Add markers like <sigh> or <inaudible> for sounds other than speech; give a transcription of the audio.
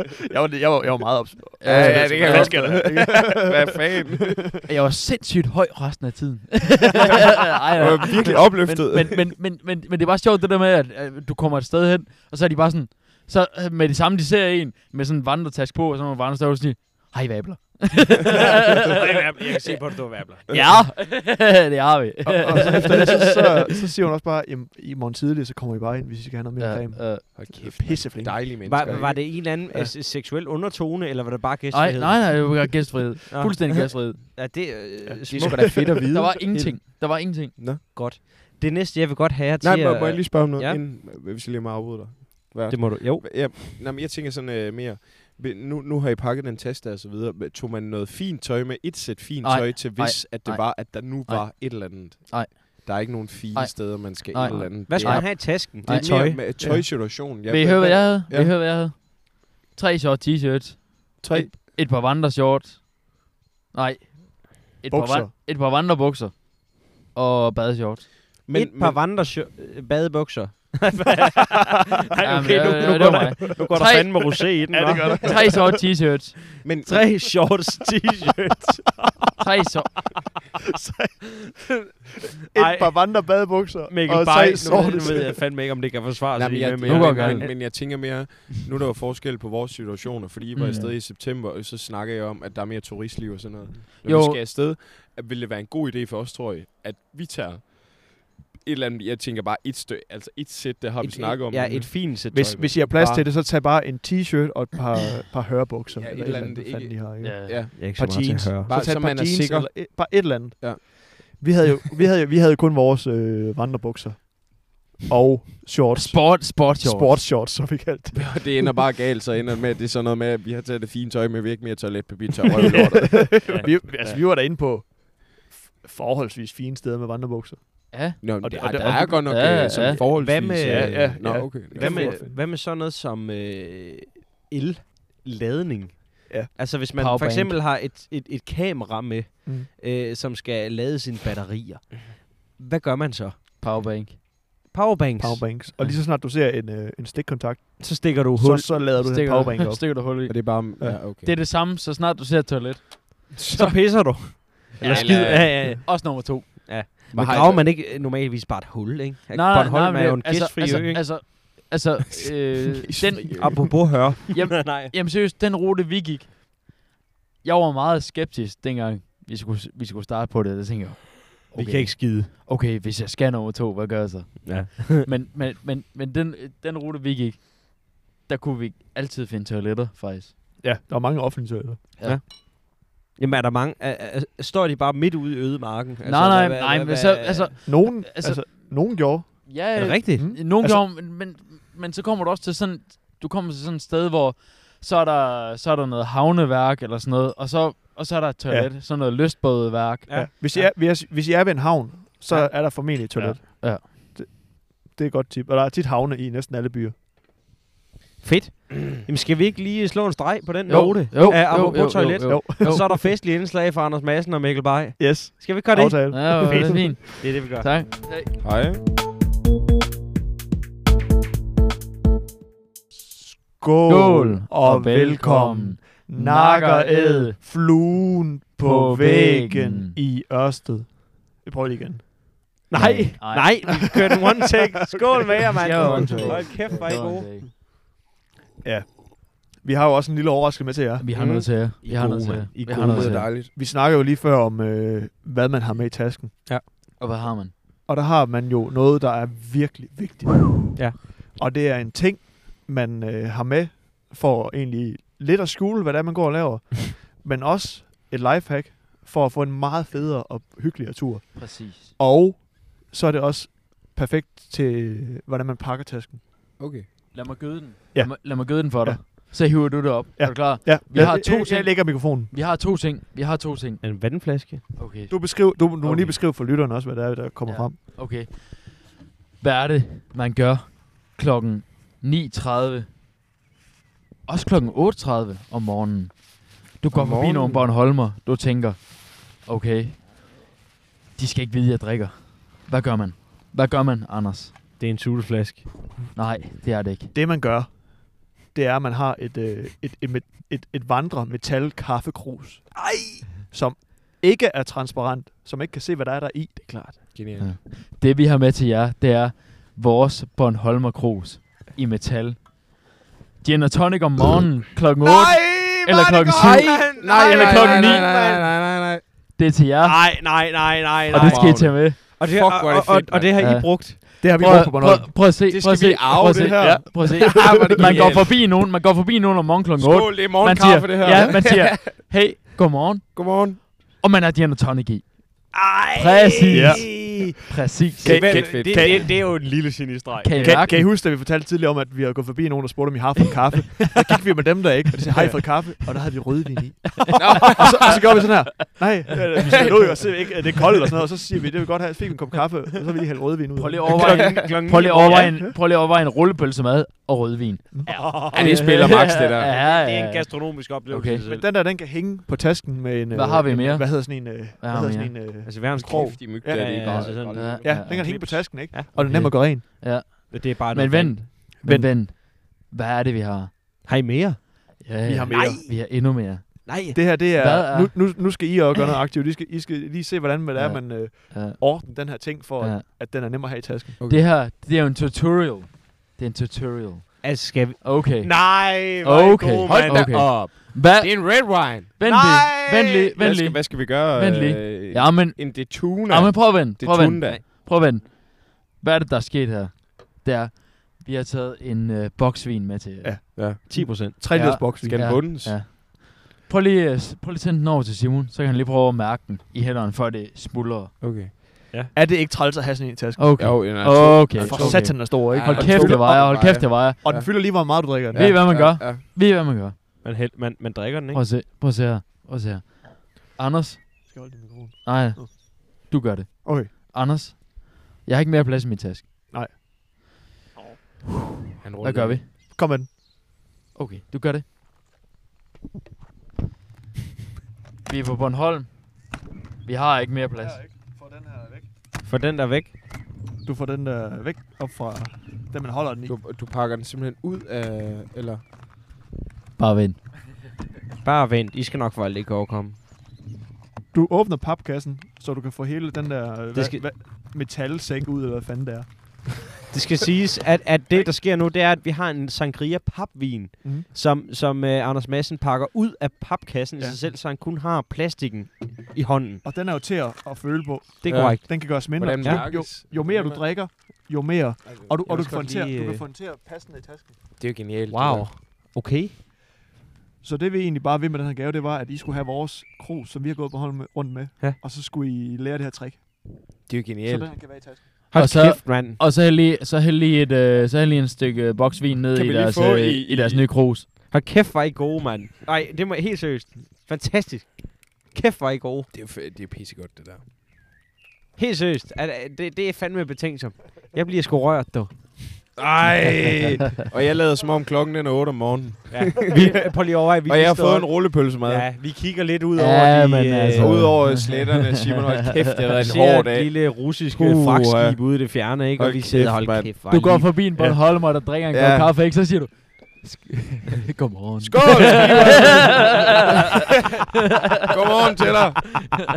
jeg, var, jeg, var, jeg var meget ops. Ja, ja, det kan jeg Hvad godt. skal der? Hvad fanden? Jeg var sindssygt høj resten af <laughs> tiden. Ej, Jeg nej. var virkelig opløftet. Men, men, men, men, men, men det er bare sjovt det der med, at, at du kommer et sted hen, og så er de bare sådan, så øh, med det samme, de ser en med sådan en vandretask på, og så må vandrestavelsen sige, hej <laughs> vabler. Jeg kan se på det, du væbler. ja, <laughs> det har vi. Og, og så, efter det, så, så, så siger hun også bare, jamen, i morgen tidlig, så kommer I bare ind, hvis I skal have noget mere Ja, creme. øh, Hold kæft. Pisseflink. Dejlige mennesker. Var, var det en eller anden ja. seksuel undertone, eller var det bare nej, gæstfrihed? nej, nej, det var gæstfrihed. Nå. <laughs> Fuldstændig gæstfrihed. Ja, det, øh, Det er smukt. sgu da fedt at vide. Der var ingenting. Der var ingenting. godt. Det næste, jeg vil godt have jer til Nej, må, at- må jeg lige spørge om noget, Ja. ja. inden hvis jeg lige må afbryde dig? Hvad? Det må du, jo. Ja, nej, men jeg tænker sådan øh, mere, vi- nu, nu har I pakket den test der og så videre, men tog man noget fint tøj med, et sæt fint Nej, tøj til hvis, at det nej. var, at der nu Nej. var et eller andet? Nej. Der er ikke nogen fine Nej. steder, man skal Nej. et eller andet. Hvad skal Det man er- have i tasken? Det Nej. er tøj. Mere med tøjsituationen. Ja, Vil I høre, hvad jeg havde? Ja. Vil I høre, hvad jeg havde? Tre short t-shirts. Tre. Et par vandreshorts. Nej. Et par, Bukser. van- et par vandrebukser. Og badeshorts. Men, et par men, vandre øh, badebukser. Ja, Nej, men det- det- det var mig. nu går Tre- fandme rosé i den, ja, det gør der. Tre short t-shirts. men, Tre shorts t-shirts. <laughs> Tre short. Et Ej. par vandrebadebukser. Mikkel og Bay, tre nu, nu sorte. ved jeg fandme ikke, om det kan forsvare Nej, sig. men lige jeg, med nu går mere. jeg, gang. jeg, men, men jeg tænker mere, nu er der jo forskel på vores situationer, fordi I var Mm. afsted i september, og så snakker jeg om, at der er mere turistliv og sådan noget. Når Jo. jo. vi skal afsted, at vil det være en god idé for os, tror jeg, at vi tager et eller andet, jeg tænker bare et stø, altså et sæt, det har vi Et- snakket om. Ja, nu. et fint sæt Hvis, tøj. hvis I har plads Bare- til det, så tag bare en t-shirt og et par, par hørebukser. Ja, et eller andet, ikke- fanden I har. Ikke? Ja. ja. Jeg er ikke par jeans. høre. Bare så tag så et par man er jeans sikker. <laughs> eller et, bare et eller andet. Ja. Vi, havde jo, vi, havde jo, vi havde jo kun vores øh, vandrebukser. Og shorts. Sport, sport shorts. Sportsshorts, som vi kaldte det. Og det ender bare galt, så ender det med, at det er sådan noget med, at vi har taget det fine tøj, men vi har ikke mere toiletpapir, tør <laughs> røvlortet. vi, altså, vi var derinde på f- forholdsvis fine steder med vandrebukser. Ja. Nå, men Og og det- det, og der, det- der er godt nok ja, ja, ja. ja. sådan forholdsvis... Hvad med- øh, Ja, ja, Nå, ja. okay. Det Hvad kan jeg med, godt finde. hvad med sådan noget som øh, el-ladning? Ja. Altså hvis man for Powerbank. eksempel har et, et, et kamera med, Mm. mm. øh, som skal lade sine batterier. Hvad gør man så? Powerbank. Powerbanks. Powerbanks. Og lige så snart du ser en, øh, en stikkontakt, Så stikker du så, hul. så lader du den Stikker <laughs> powerbank op. Stikker du hul i. Og det er bare... Ja, okay. Det er det samme, så snart du ser et toilet. Så, så pisser du. Eller skid. Ja, ja, ja. Også nummer to. Men graver man ikke øh, normalvis bare et hul, ikke? Bornholm men er jo det- en gæstfri <laughs> altså, altså, ø, ikke? altså, altså, altså, øh, den, Apropos høre. Jamen- <laughs> nej. Jamen seriøst, den rute vi gik, jeg var meget skeptisk dengang, vi skulle, vi skulle starte på det. Der tænkte jeg, okay, Vi kan ikke skide. okay, hvis jeg skal nummer to, hvad gør jeg så? <laughs> Ja. men men, men, men den, den rute vi gik, der kunne vi altid finde toiletter, faktisk. Ja, der var mange offentlige toiletter. Jamen er der mange... Er, er, står de bare midt ude i ødemarken? Altså, nej, nej, nej, men så, altså, Nogen, Altså- altså, altså, nogen gjorde. ja, Er det rigtigt? Mm. Nogle altså, Altså- gange, men, men, men så kommer du også til sådan, du kommer til sådan et sted, hvor så er der, så er der noget havneværk eller sådan noget, og så, og så er der et toilet, ja. sådan noget lystbådeværk. Ja. Ja. Hvis, I er, hvis, hvis I er ved en havn, så Ja. ja. er der formentlig et toilet. Ja. Ja. Det, det er et godt tip. Og der er tit havne i næsten alle byer. Fedt. Jamen skal vi ikke lige slå en streg på den Jo, note? jo, af jo, apropos jo, jo, toilet. jo. Jo. Og så er der festlige indslag fra Anders Madsen og Mikkel Bay. Yes, Skal vi gøre det? aftale. Ja, det er fint. Det er det, vi gør. Tak. Hej. Skål og velkommen. Nakker ed fluen på, på væggen. væggen i Ørsted. Vi prøver lige igen. Nej, Nej. nej, nej. vi kører den one take. Skål med jer, mand. Det var en take. Hold kæft, hvor er I gode. Vi har jo også en lille overraskelse med til jer. Vi har noget til jer. Vi har gode, noget til jer. mand. I Vi er har noget til jer. dejligt. Vi snakker jo lige før om, øh, hvad man har med i tasken. Og hvad har man? Og der har man jo noget, der er virkelig vigtigt. Ja. Og det er en ting, man øh, har med for egentlig lidt at skjule, hvad det er, man går og <laughs> laver. men også et lifehack for at få en meget federe og hyggeligere tur. Præcis. Og så er det også perfekt til, hvordan man pakker tasken. Okay. Lad mig gøde den. Ja. Lad, mig, lad mig gøde den for dig. Ja. Så hiver du det op. Ja. Er du klar? Ja, Vi har to jeg, jeg, jeg ting. lægger mikrofonen. Vi har to ting. Vi har to ting. En vandflaske. Okay. Du, beskriv, du, du må Okay. lige beskrive for lytterne også, hvad det er, der kommer Ja. ja. frem. Okay. Hvad er det, man gør klokken 9.30? Også klokken 8.30 om morgenen. Du går forbi morgenen. nogle Bornholmer, du tænker, okay, de skal ikke vide, jeg drikker. Hvad gør man? Hvad gør man, Anders? Det er en sutteflaske. Nej, det er det ikke. Det, man gør, det er, at man har et, øh, et, et, et, et, et vandre metal kaffekrus. Ej! Som ikke er transparent, som ikke kan se, hvad der er der i. Det er klart. Genialt. Ja. Det, vi har med til jer, det er vores Bornholmer Kros i metal. Gin og tonic om morgenen klokken 8. Eller klokken 7. Nej, eller klokken nej, 9. nej, nej, nej. Det er til jer, Nej, nej, nej, nej, og nej. det skal I tage med. Og Fuck, det, hvor og, er det og, og, fedt, og det har mand. I brugt. Det har vi Prøv, brugt på Bornholm. prøv, prøv at se. Det prøv at skal se, vi arve, prøv at se, det her. Ja, prøv <laughs> at se. hvor er man det går genialt. forbi nogen, man går forbi nogen om morgenen klokken 8. Skål, det er Man morgenkaffe, siger, det <laughs> her. ja, man siger, hey, godmorgen. Godmorgen. Og man har gin og tonic i. Ej. Præcis. Ja. Præcis. Kan I- Fedt, fedt. Det, det, det er jo en lille genistreg. Kan I Kan, mærke kan I den? huske, da vi fortalte tidligere om, at vi havde gået forbi nogen, der spurgte, om I har fået kaffe? Der gik vi med dem der ikke, og de sagde, har I fået kaffe? Og der havde vi rødvin <laughs> i. og, så, og så gjorde vi sådan her, nej, øh, vi skal ud og se, ikke, at det er koldt eller sådan noget, og så siger vi, det vil vi godt have, så fik vi en kop kaffe, og så vil vi lige hælde rødvin ud. Prøv lige at overveje, prøv lige at overveje, en, prøv lige at overveje en rullepølse mad og rødvin. Ja, det spiller max, det der. <laughs> Ja, ja, Det er en ja. gastronomisk oplevelse. Okay. i sig selv. Men den der, den kan hænge på tasken med en... øh, Hvad har vi en- mere? Hvad hedder sådan en... øh, Hvad har hedder vi sådan en... øh, Altså, verdens krog. Krog. De mygge, Ja, det er ja, det ikke. ja, Godt, altså sådan. godt. Ja, den kan hænge på tasken, ikke? Ja. Og den er nem at gøre ren. Det er bare Men noget vent, men Vent. vent. Hvad er det, vi har? fanden. Har I mere? Ja, Vi har mere. Vi har endnu mere. Nej. Det her, det Hvad er... er- Nu, nu, nu skal I også gøre noget aktivt. I skal, I skal lige se, hvordan det er, Ja. man øh, Ja. ordner den her ting, for Ja. at, at den er nem at have i tasken. Det her, det er jo en tutorial. Det er en tutorial. Altså, skal vi... Okay. Nej, hvor er I Okay. gode, Hold da Okay. op. Hvad? Det er en red wine. Vent lige. Vent lige. Hvad Vent skal, lige. hvad skal vi gøre? Vent lige. Øh, Jamen, En detuna. jamen prøv at vente. Prøv at vente. Detuna. Prøv at vente. Hvad er det, der er sket her? Det er, vi har taget en øh, boksvin med til jer. Ja. 10 procent. 3 liters boks. Skal den Ja. bundes? Ja. Prøv lige, øh, s- prøv lige at sende den over til Simon, så kan han lige prøve at mærke den i hænderne, før det smuldrer. Okay. Er det ikke træls at have sådan en i tasken? Okay. Jo, en Okay. For okay. satan den er stor, ikke? Ja. Hold Og kæft, to- det vejer. Hold vejer. kæft, det vejer. Og den fylder lige, hvor meget du drikker den. Ved I, hvad man gør? Ja, ja. Ved I, hvad man gør? Man, hel, man, man drikker den, ikke? Prøv at se, prøv at se her. Prøv at se her. Anders, Skal jeg holde din mikrofon? nej, Nå. du gør det. Okay. Anders, jeg har ikke mere plads i min taske. Han Hvad gør vi? Kom med den. Okay, du gør det. Vi er på Bornholm. Vi har ikke mere plads. Få den her væk. For den der væk. Du får den der væk op fra den, man holder den i. Du, du pakker den simpelthen ud af... Eller? Bare vent. Bare vent. I skal nok for alt ikke overkomme. Du åbner papkassen, så du kan få hele den der øh, hva, skal- hva, metalsæk ud, eller hvad fanden det er. Det skal siges, at, at det, der sker nu, det er, at vi har en sangria papvin, Mhm. mm. som, som uh, Anders Madsen pakker ud af papkassen ja. Ja. i sig selv, så han kun har plastikken i hånden. Og den er jo til at, at føle på. Det er Ja. ja. korrekt. Den kan gøres mindre. Hvordan Jo- jo, mærkes- jo mere du drikker, jo mere. Og du, Jeg og du, vil kan, godt få den til, at- lige, du kan øh, få den til at passe ned i tasken. Det er jo genialt. Wow. Okay. Så det vi egentlig bare ved med den her gave, det var, at I skulle have vores krus, som vi har gået på hold med, rundt med. Ja. Og så skulle I lære det her trick. Det er jo Så genialt. den her kan være i tasken. Hold Og så- kæft, mand. Og så hæld lige, så hæld lige, et, øh, så hæld lige en stykke øh, boksvin ned Kan i vi lige deres, få øh, i- i, deres i- nye krus. Hold kæft, hvor er I gode, mand. Nej, det må helt seriøst. Fantastisk. Kæft, hvor er I gode. Det er, jo fe- det er pissegodt, det der. Helt seriøst. At, at det, det er fandme betænksomt. Jeg bliver sgu rørt, dog. Ej! <laughs> og jeg lader som om klokken den er 8 om morgenen. Ja. Vi, prøv lige over, vi og jeg har lige står- fået en rullepølsemad. Ja. Ja, vi kigger lidt ud Ja, over de... øh, men altså. Så udover slætterne, Simon, hold kæft, det har vi været en ser hård et dag. lille russisk Puh, uh, fragtskib ude i det fjerne, ikke? Og Hold vi sidder, kæft, hold mand. kæft, hvor Du er går I- forbi en Bornholmer, der drikker en Ja. ja. kop kaffe, ikke? Så siger du, "Sk- <laughs> godmorgen. Skål! <laughs> Godmorgen til dig.